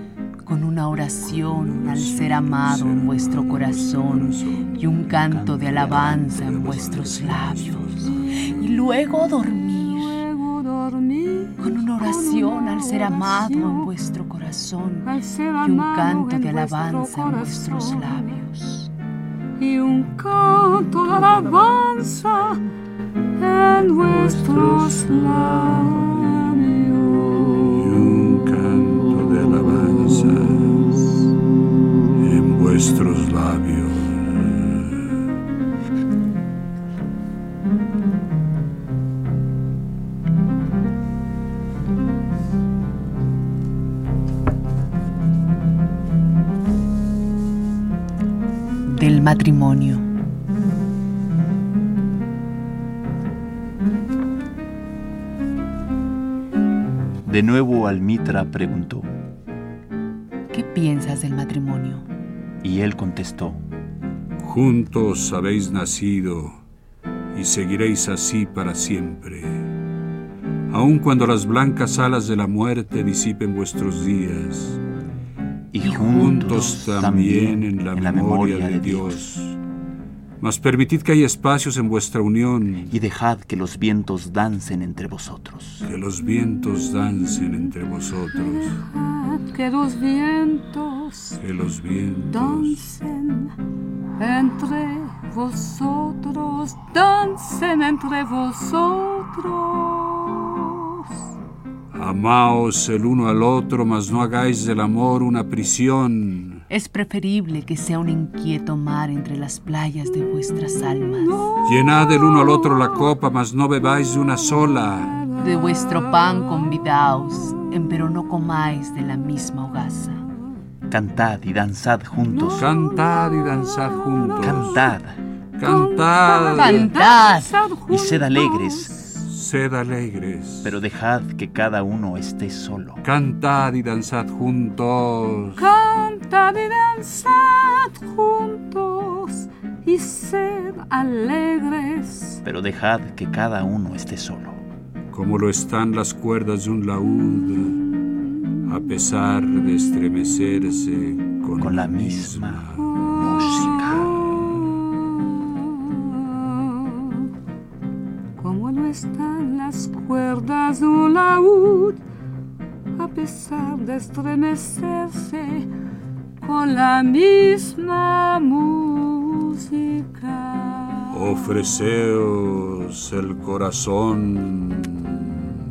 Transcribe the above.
con una una oración al ser amado en vuestro corazón y un canto de alabanza en vuestros labios. Y luego dormir Luego dormir con una oración al ser amado en vuestro corazón al ser y un amado canto en de vuestro alabanza en vuestros corazón. labios. y un canto de alabanza en vuestros y labios. un canto de alabanza en vuestros labios. Del matrimonio. De nuevo Almitra preguntó, ¿Qué piensas del matrimonio? y él contestó, Juntos habéis nacido y seguiréis así para siempre. Aun cuando las blancas alas de la muerte disipen vuestros días, y juntos también en la, memoria, de Dios. Mas permitid que haya espacios en vuestra unión, y dejad que los vientos dancen entre vosotros. que los vientos dancen entre vosotros, Que los vientos que los vientos dancen entre vosotros, dancen entre vosotros. Amaos el uno al otro, mas no hagáis del amor una prisión. Es preferible que sea un inquieto mar entre las playas de vuestras almas, Llenad el uno al otro la copa, mas no bebáis de una sola. de vuestro pan convidaos, empero no comáis de la misma hogaza. Cantad y danzad juntos. Cantad y danzad juntos. Cantad Cantad. Cantad y sed alegres, Sed alegres. pero dejad que cada uno esté solo. Cantad y danzad juntos. Cantad y danzad juntos y sed alegres. Pero dejad que cada uno esté solo. Como lo están las cuerdas de un laúd, a pesar de estremecerse con, Con la misma Como no están las cuerdas de un laúd, a pesar de estremecerse con la misma música. Ofreceos el corazón,